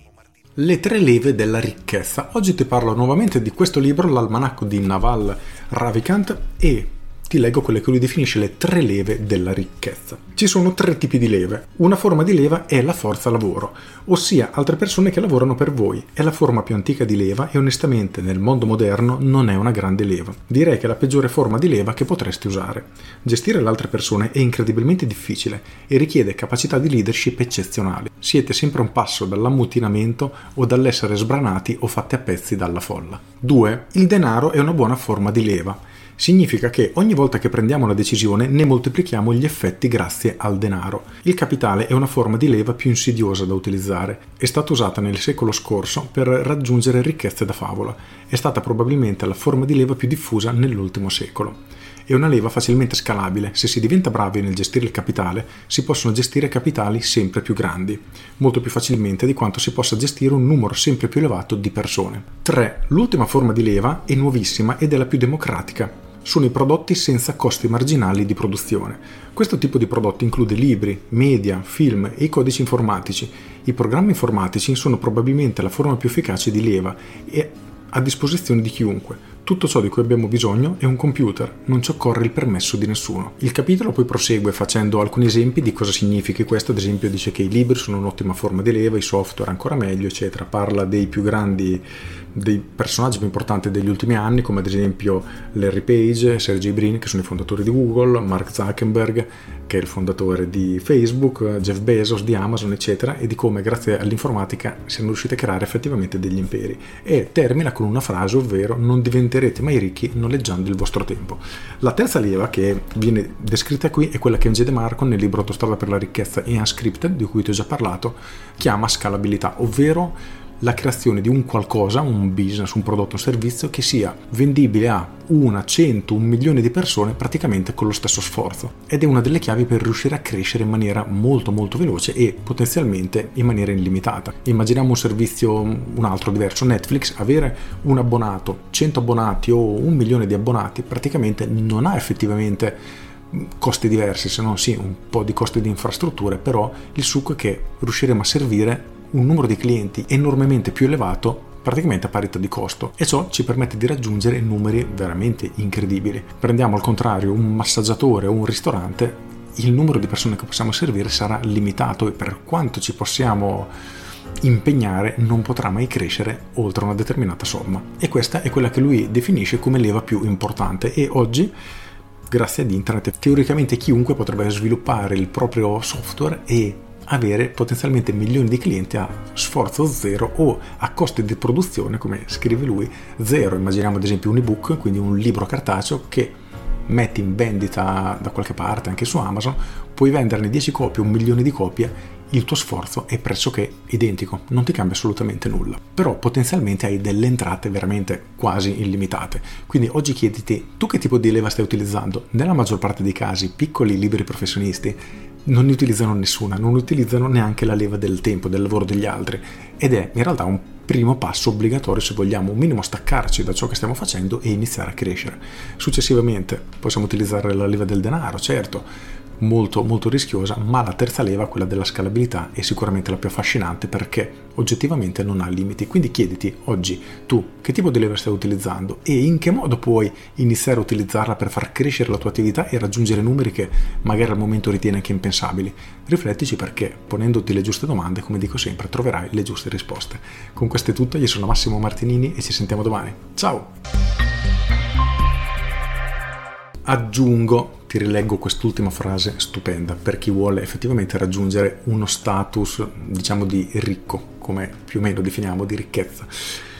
Le tre leve della ricchezza. Oggi ti parlo nuovamente di questo libro, l'almanacco di Naval Ravikant e ti leggo quelle che lui definisce le tre leve della ricchezza. Ci sono tre tipi di leve. Una forma di leva è la forza lavoro, ossia altre persone che lavorano per voi. È la forma più antica di leva e onestamente nel mondo moderno non è una grande leva. Direi che è la peggiore forma di leva che potresti usare. Gestire le altre persone è incredibilmente difficile e richiede capacità di leadership eccezionali. Siete sempre un passo dall'ammutinamento o dall'essere sbranati o fatti a pezzi dalla folla. 2. Il denaro è una buona forma di leva significa che ogni volta che prendiamo una decisione ne moltiplichiamo gli effetti grazie al denaro. Il capitale è una forma di leva più insidiosa da utilizzare. È stata usata nel secolo scorso per raggiungere ricchezze da favola. È stata probabilmente la forma di leva più diffusa nell'ultimo secolo. È una leva facilmente scalabile. Se si diventa bravi nel gestire il capitale, si possono gestire capitali sempre più grandi, molto più facilmente di quanto si possa gestire un numero sempre più elevato di persone. 3. L'ultima forma di leva è nuovissima ed è la più democratica sono i prodotti senza costi marginali di produzione. Questo tipo di prodotti include libri, media, film e i codici informatici. I programmi informatici sono probabilmente la forma più efficace di leva e a disposizione di chiunque. Tutto ciò di cui abbiamo bisogno è un computer, non ci occorre il permesso di nessuno. Il capitolo poi prosegue facendo alcuni esempi di cosa significhi questo, ad esempio dice che i libri sono un'ottima forma di leva, i software ancora meglio, eccetera. Parla dei più grandi dei personaggi più importanti degli ultimi anni, come ad esempio Larry Page, Sergey Brin, che sono i fondatori di Google, Mark Zuckerberg, che è il fondatore di Facebook, Jeff Bezos di Amazon, eccetera, e di come grazie all'informatica siano riusciti a creare effettivamente degli imperi. E termina con una frase, ovvero non diventerete mai ricchi noleggiando il vostro tempo. La terza leva che viene descritta qui è quella che Angede Marco nel libro Autostrada per la ricchezza e Unscripted, di cui ti ho già parlato, chiama scalabilità, ovvero la creazione di un qualcosa, un business, un prodotto, un servizio che sia vendibile a una, cento, un milione di persone praticamente con lo stesso sforzo. Ed è una delle chiavi per riuscire a crescere in maniera molto molto veloce e potenzialmente in maniera illimitata. Immaginiamo un servizio, un altro diverso, Netflix, avere un abbonato, 100 abbonati o un milione di abbonati praticamente non ha effettivamente costi diversi, se non sì un po' di costi di infrastrutture, però il succo è che riusciremo a servire un numero di clienti enormemente più elevato praticamente a parità di costo e ciò ci permette di raggiungere numeri veramente incredibili. Prendiamo al contrario un massaggiatore o un ristorante, il numero di persone che possiamo servire sarà limitato e per quanto ci possiamo impegnare non potrà mai crescere oltre una determinata somma. E questa è quella che lui definisce come leva più importante e oggi grazie ad internet teoricamente chiunque potrebbe sviluppare il proprio software e avere potenzialmente milioni di clienti a sforzo zero o a costi di produzione, come scrive lui, zero. Immaginiamo ad esempio un ebook, quindi un libro cartaceo che metti in vendita da qualche parte, anche su Amazon, puoi venderne 10 copie, un milione di copie, il tuo sforzo è pressoché identico, non ti cambia assolutamente nulla. Però potenzialmente hai delle entrate veramente quasi illimitate. Quindi oggi chiediti tu che tipo di leva stai utilizzando. Nella maggior parte dei casi, piccoli liberi professionisti non ne utilizzano nessuna, non utilizzano neanche la leva del tempo, del lavoro degli altri ed è in realtà un primo passo obbligatorio se vogliamo un minimo staccarci da ciò che stiamo facendo e iniziare a crescere. Successivamente possiamo utilizzare la leva del denaro, certo, molto molto rischiosa, ma la terza leva, quella della scalabilità, è sicuramente la più affascinante perché oggettivamente non ha limiti. Quindi chiediti oggi tu che tipo di leva stai utilizzando e in che modo puoi iniziare a utilizzarla per far crescere la tua attività e raggiungere numeri che magari al momento ritieni anche impensabili. Riflettici perché ponendoti le giuste domande, come dico sempre, troverai le giuste risposte. Con questo è tutto, io sono Massimo Martinini e ci sentiamo domani. Ciao! Aggiungo, ti rileggo quest'ultima frase stupenda per chi vuole effettivamente raggiungere uno status, diciamo, di ricco, come più o meno definiamo di ricchezza.